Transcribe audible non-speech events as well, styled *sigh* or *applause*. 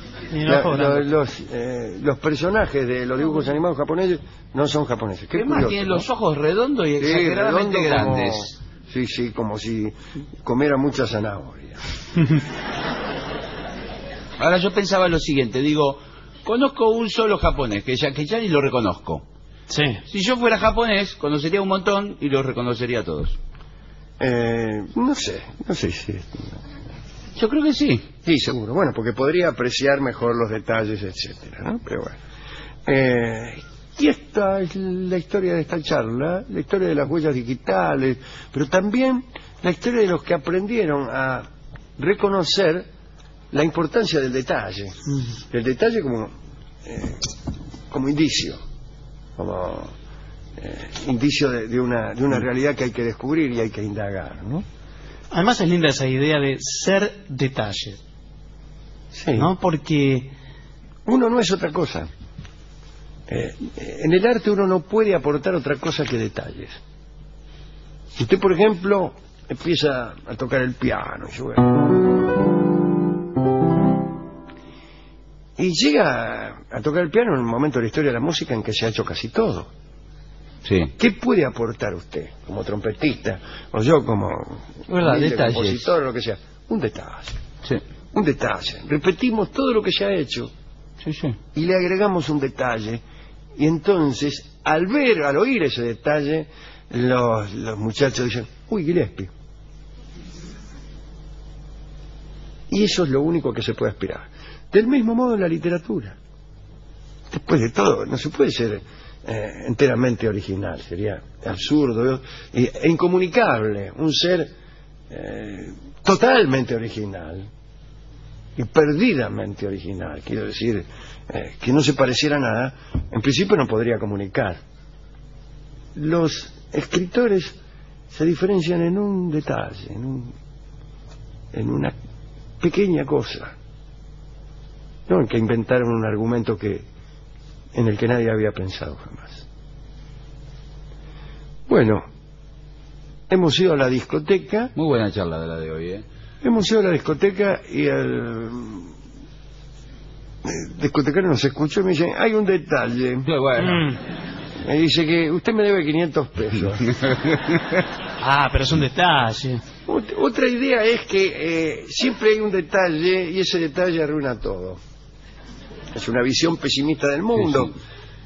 La- lo- los, eh, los personajes de los dibujos animados japoneses no son japoneses. Qué ¿Qué más? curioso, Tienen ¿no? los ojos redondos y Sí, exageradamente redondo como- grandes. Sí, sí, como si comiera mucha zanahoria. *laughs* Ahora yo pensaba lo siguiente, digo, conozco un solo japonés, que es Jackie Chan, y lo reconozco. Sí. Si yo fuera japonés, conocería un montón y los reconocería a todos. Eh, no sé, no sé si... Yo creo que sí. Sí, seguro. Bueno, porque podría apreciar mejor los detalles, etcétera, ¿no? Pero bueno. Eh, y esta es la historia de esta charla, la historia de las huellas digitales, pero también la historia de los que aprendieron a reconocer la importancia del detalle. El detalle como, eh, como indicio, como eh, indicio de, de una, de una realidad que hay que descubrir y hay que indagar, ¿no? Además es linda esa idea de ser detalle, Sí. ¿no? Porque Uno no es otra cosa. Eh, en el arte uno no puede aportar otra cosa que detalles. Si usted, por ejemplo, empieza a tocar el piano y, sube- y llega a tocar el piano en un momento de la historia de la música en que se ha hecho casi todo. Sí. ¿Qué puede aportar usted como trompetista o yo como compositor o lo que sea? Un detalle, Sí. un detalle. Repetimos todo lo que se ha hecho Sí, sí. y le agregamos un detalle y entonces al ver, al oír ese detalle, los, los muchachos dicen, uy, Gillespie. Y eso es lo único que se puede aspirar. Del mismo modo en la literatura. Después de todo, no se puede ser eh, enteramente original, sería absurdo e, incomunicable un ser eh, totalmente original y perdidamente original, quiero decir, eh, que no se pareciera a nada, en principio no podría comunicar. Los escritores se diferencian en un detalle, en, un, en una pequeña cosa, no en que inventaron un argumento que en el que nadie había pensado jamás. Bueno, hemos ido a la discoteca Muy buena charla de la de hoy, ¿eh? Hemos ido a la discoteca y el el discotecario nos escuchó y me dice, hay un detalle. Bueno. mm, Me dice que usted me debe 500 pesos. *laughs* ah, pero es un detalle. Ot- Otra idea es que eh, siempre hay un detalle y ese detalle arruina todo. Es una visión pesimista del mundo. Sí, sí.